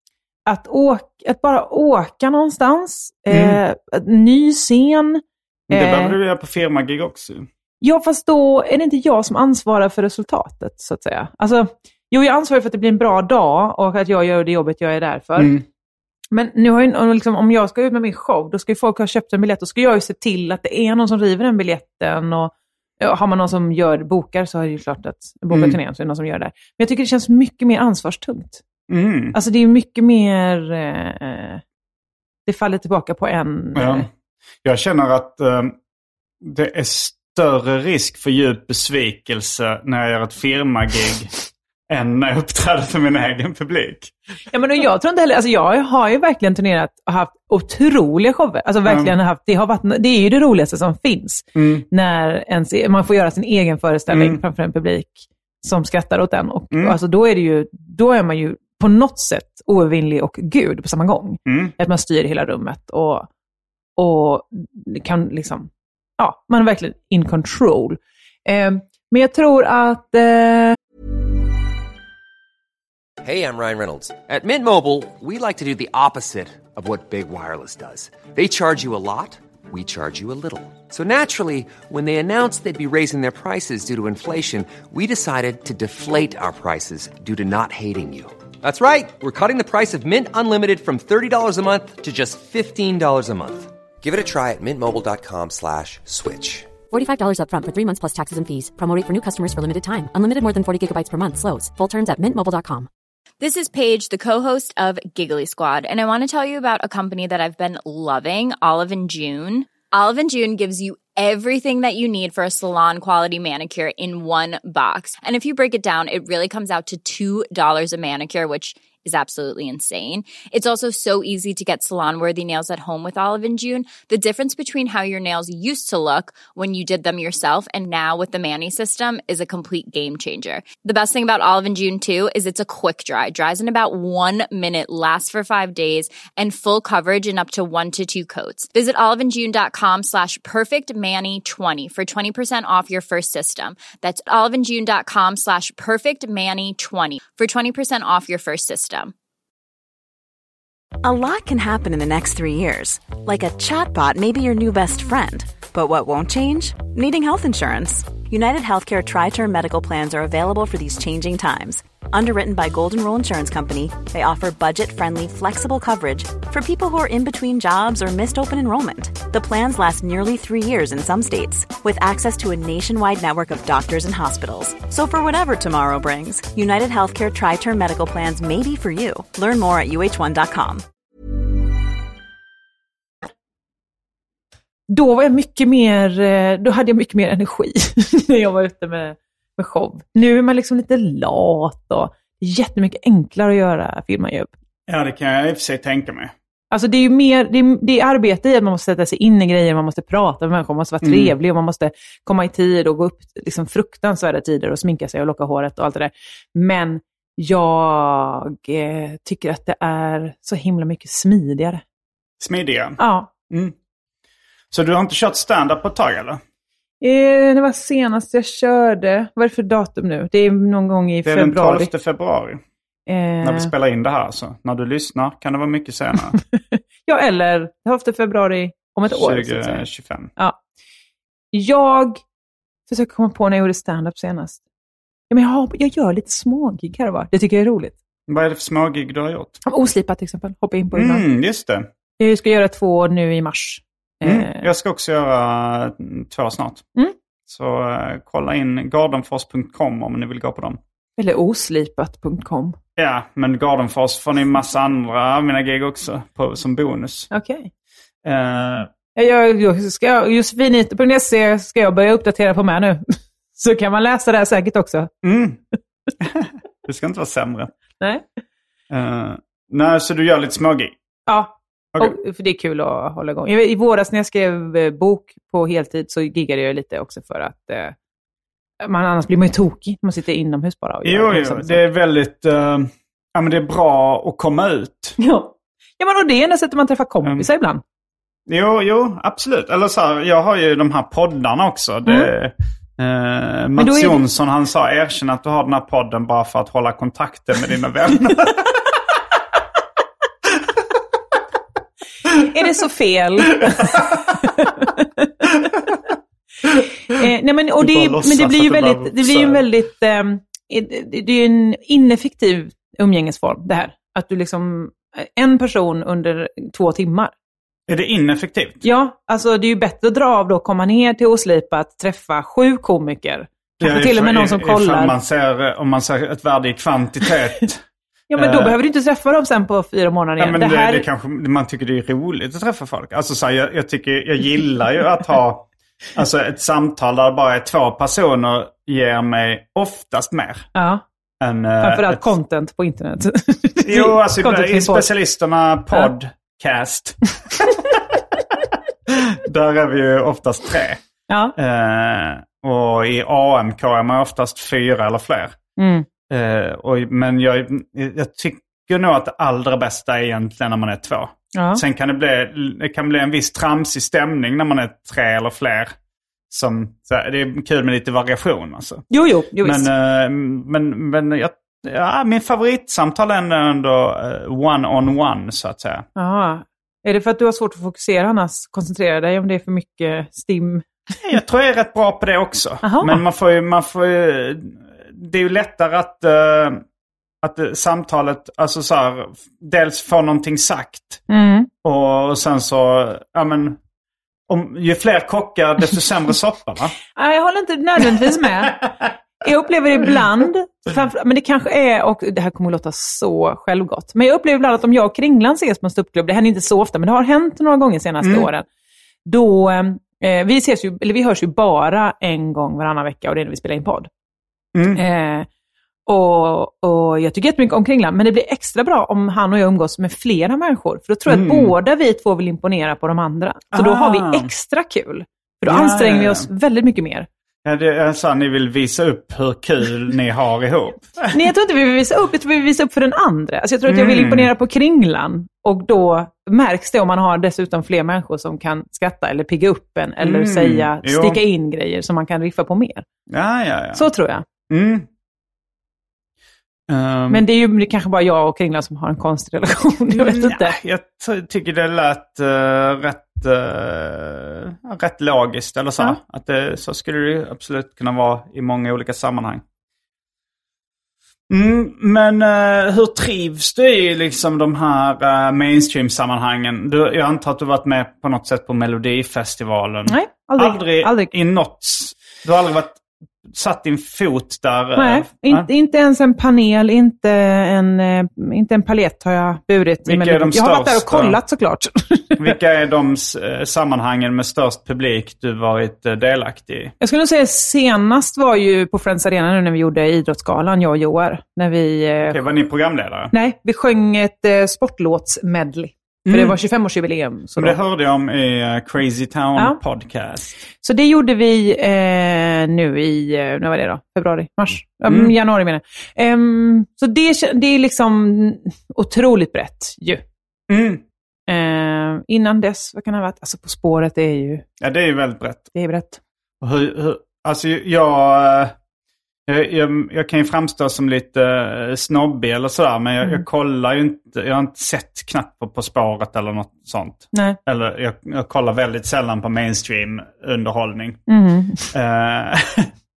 att, åka, att bara åka någonstans, Mm. eh, att- ny scen. Det Eh. behöver du göra på firmagig också. Ja, fast då är det inte jag som ansvarar för resultatet, så att säga. Alltså, jo, jag ansvarar för att det blir en bra dag och att jag gör det jobbet jag är där för. Mm. Men nu har ju, om liksom, om jag ska ut med min show, då ska ju folk ha köpt en biljett. Då ska jag ju se till att det är någon som river den biljetten. Och, ja, har man någon som gör, bokar så är det ju klart att bokar Mm. turnén så är det någon som gör det. Men jag tycker det känns mycket mer ansvarstungt. Mm. Alltså det är mycket mer... Eh, det faller tillbaka på en... Ja. eh, Jag känner att eh, det är större risk för djup besvikelse när jag gör ett firmagig än när jag uppträder för min egen publik. Ja, men och jag tror inte heller, alltså jag har ju verkligen turnerat och haft otroliga shower. Alltså verkligen haft, det, har varit, det är ju det roligaste som finns. När ens, e-, man får göra sin egen föreställning framför en publik som skrattar åt den. Och, och alltså, då, är det ju, då är man ju på något sätt oövervinnlig och gud på samma gång. Mm. Att man styr hela rummet och, och kan liksom, ja, man är verkligen in control. Eh, men jag tror att eh, Hey, I'm Ryan Reynolds. At Mint Mobile, we like to do the opposite of what Big Wireless does. They charge you a lot, we charge you a little. So naturally, when they announced they'd be raising their prices due to inflation, we decided to deflate our prices due to not hating you. That's right. We're cutting the price of Mint Unlimited from $30 a month to just $15 a month. Give it a try at mintmobile.com slash switch. $45 upfront for three months plus taxes and fees. Promo rate for new customers for limited time. Unlimited more than 40 gigabytes per month. Slows. Full terms at mintmobile.com. This is Paige, the co-host of Giggly Squad, and I want to tell you about a company that I've been loving, Olive and June. Olive and June gives you everything that you need for a salon quality manicure in one box. And if you break it down, it really comes out to $2 a manicure, which is absolutely insane. It's also so easy to get salon worthy nails at home with Olive and June. The difference between how your nails used to look when you did them yourself and now with the Manny system is a complete game changer. The best thing about Olive and June too is it's a quick dry. It dries in about one minute, lasts for five days, and full coverage in up to one to two coats. Visit oliveandjune.com slash perfectmanny20 for 20% off your first system. That's oliveandjune.com slash perfectmanny20 for 20% off your first system. A lot can happen in the next three years. Like a chatbot may be your new best friend. But what won't change? Needing health insurance. United Healthcare Tri Term Medical Plans are available for these changing times. Underwritten by Golden Rule Insurance Company, they offer budget friendly, flexible coverage for people who are in between jobs or missed open enrollment. The plans last nearly three years in some states, with access to a nationwide network of doctors and hospitals. So, for whatever tomorrow brings, United Healthcare Tri Term Medical Plans may be for you. Learn more at uh1.com. Då var jag mycket mer, eh, då hade jag mycket mer energi när jag var ute med, med show. Nu är man liksom lite lat och det är jättemycket enklare att göra filmavjobb. Ja, det kan jag i och för sig tänka mig. Alltså det är ju mer, det är, det är arbete i att man måste sätta sig in i grejer, man måste prata med människor, man måste vara trevlig och man måste komma i tid och gå upp liksom fruktansvärda tider och sminka sig och locka håret och allt det där. Men jag eh, tycker att det är så himla mycket smidigare. Smidiga. Ja. Så du har inte kört stand-up på ett tag eller? Eh, det var senast jag körde, vad är det för datum nu? Det är någon gång i Det är februari. den 12 februari. När vi Eh, spelar in det här så. När du lyssnar kan det vara mycket senare. ja, eller 12 februari om ett år. så att säga. 2025. Ja. Jag försöker komma på när jag gjorde stand-up senast. Ja, men jag, har, jag gör lite smågig här och var. Det tycker jag är roligt. Vad är det för smågig du har gjort? Oslipat till exempel, hoppa in på det ibland. Mm, just det. Jag ska göra två nu i mars. Mm. Eh, Jag ska också göra eh, två snart. Mm. Så eh, kolla in gardenfors.com om ni vill gå på dem. Eller oslipat.com. Ja, men Gardenfors får ni massa andra av mina gig också på, som bonus. Okej. Eh, Jag gör- jag ska jag- Josefinito.se ska jag börja uppdatera på med nu. Så kan man läsa det här säkert också. mm. det ska inte vara sämre. Nej? Eh, nej, så du gör lite smågig? Ja, Okej. Och, för det är kul att hålla igång. Jag vet, I våras när jag skrev eh, bok på heltid så giggade jag lite också för att eh, man, annars blir man ju tokig när man sitter inomhus bara. Och Jo, gör liksom jo, samma sak. det är väldigt... eh, ja, men det är bra att komma ut. Ja. ja, men och det är enda sättet man träffar kompisar Mm. ibland. Jo, jo, absolut. Eller så här, jag har ju de här poddarna också. Det, eh, Mm. då Mats är- Jonsson, han sa erkänn att du har den här podden bara för att hålla kontakten med dina vänner. Är det så fel? eh, nej, men, och Du bara det, men låtsas det blir ju att det bara väldigt, det blir ju så en här. väldigt ehm, det- det är ju en ineffektiv umgängesform det här. Att du liksom, en person under två timmar. är det ineffektivt? Ja, alltså det är ju bättre att dra av då, komma ner till Oslipat, träffa sju komiker. Kanske Ja, till och med ifall- någon som ifall kollar. Man ser, eh, om man ser ett värde i kvantitet. Ja, men då Eh. behöver du inte träffa dem sen på fyra månader ja, igen. men det det här... det, kanske, man tycker det är roligt att träffa folk. Alltså, så här, jag, jag, tycker, jag gillar ju att ha alltså, ett samtal där det bara är två personer ger mig oftast mer. Ja, Än, eh, framförallt ett, content på internet. Jo, alltså Content i till podd. specialisterna podcast. Där är vi ju oftast tre. Ja, Eh, och i AMK är man oftast fyra eller fler. mm. Eh, och, men jag, jag tycker nog att det allra bästa är egentligen när man är två. ja. Sen kan det, bli, det kan bli en viss tramsig stämning när man är tre eller fler. Som, så här, det är kul med lite variation alltså. Jo, jo, jo Men, visst. eh, men, men jag, ja, min favoritsamtal är ändå eh, one-on-one så att säga. Ja. Är det för att du har svårt att fokusera annars? Koncentrera dig om det är för mycket stim? Jag tror jag är rätt bra på det också. Aha. Men man får ju, man får ju, det är ju lättare att eh, att eh, samtalet, alltså så här, dels får någonting sagt Mm. och sen så, ja men, om, ju fler kockar desto sämre soppa va? Nej, jag håller inte nödvändigtvis med. Jag upplever ibland, Mm. framför- men det kanske är, och det här kommer att låta så självgott, men jag upplever ibland att om jag och Kringlan ses på en ståuppklubb, det händer inte så ofta, men det har hänt några gånger de senaste Mm. åren, då, eh, vi, ses ju, eller vi hörs ju bara en gång varannan vecka och det är när vi spelar in podd. Mm. Eh, och, och Jag tycker jättemycket om Kringlan, men det blir extra bra om han och jag umgås med flera människor. För då tror jag att båda vi två vill imponera på de andra. Så då har vi Mm. Ah. extra kul. För då Ja, anstränger ja, vi ja. oss väldigt mycket mer. Ja, det är så här, ni vill visa upp hur kul ni har ihop. Nej, jag tror inte vi vill visa upp. Jag tror vi vill visa upp för den andra. Alltså, jag tror att jag vill Mm. imponera på Kringlan. Och då märks det om man har dessutom fler människor som kan skratta eller pigga upp en eller Mm. säga, Jo. sticka in grejer som man kan riffa på mer. Ja, ja, ja. Så tror jag. Mm. Ehm, Men det är ju det är kanske bara jag och Kringlan som har en konstig relation. Jag vet inte. nja, jag ty- tycker det lät eh, rätt, eh, rätt logiskt. Eller så. Ja. Att det, så skulle det ju absolut kunna vara i många olika sammanhang. Mm, men eh, hur trivs du i liksom, de här eh, mainstream-sammanhangen? Du, jag antar att du varit med på något sätt på Melodifestivalen. Nej, aldrig. aldrig, aldrig. i något... s- Du har aldrig varit, satt din fot där? eh, Nej, va? inte, inte ens en panel, inte en, eh, inte en palett har jag burit. i Vilka är de Melodi- jag har varit där och största? kollat såklart. Vilka är de s- eh, sammanhangen med störst publik du varit eh, delaktig i? jag skulle nog säga senast var ju på Friends Arena nu när vi gjorde Idrottsgalan, jag och Joar. När vi, eh, Okej, var ni programledare? nej, vi sjöng ett eh, sportlåtsmedley. För det var 25-årsjubileum. Så, Mm. Men det då. hörde jag om i eh, Crazy Town Ja. podcast. så det gjorde vi eh, nu i, eh, när var det då? Februari? Mars? Ja, men Mm. Januari menar jag. Ehm, så det, kän- det är liksom otroligt brett ju. Mm. Ehm, innan dess, vad kan det ha varit? Alltså På spåret är ju Ja, det är ju väldigt brett. Det är brett. Och Hur, hur, alltså, jag, eh, jag, jag, jag kan ju framstå som lite eh, snobbig eller sådär, men jag, Mm. jag kollar ju inte. Jag har inte sett knappt på På spåret eller något sånt. Nej. Eller jag, jag kollar väldigt sällan på mainstream underhållning. Eh, nu-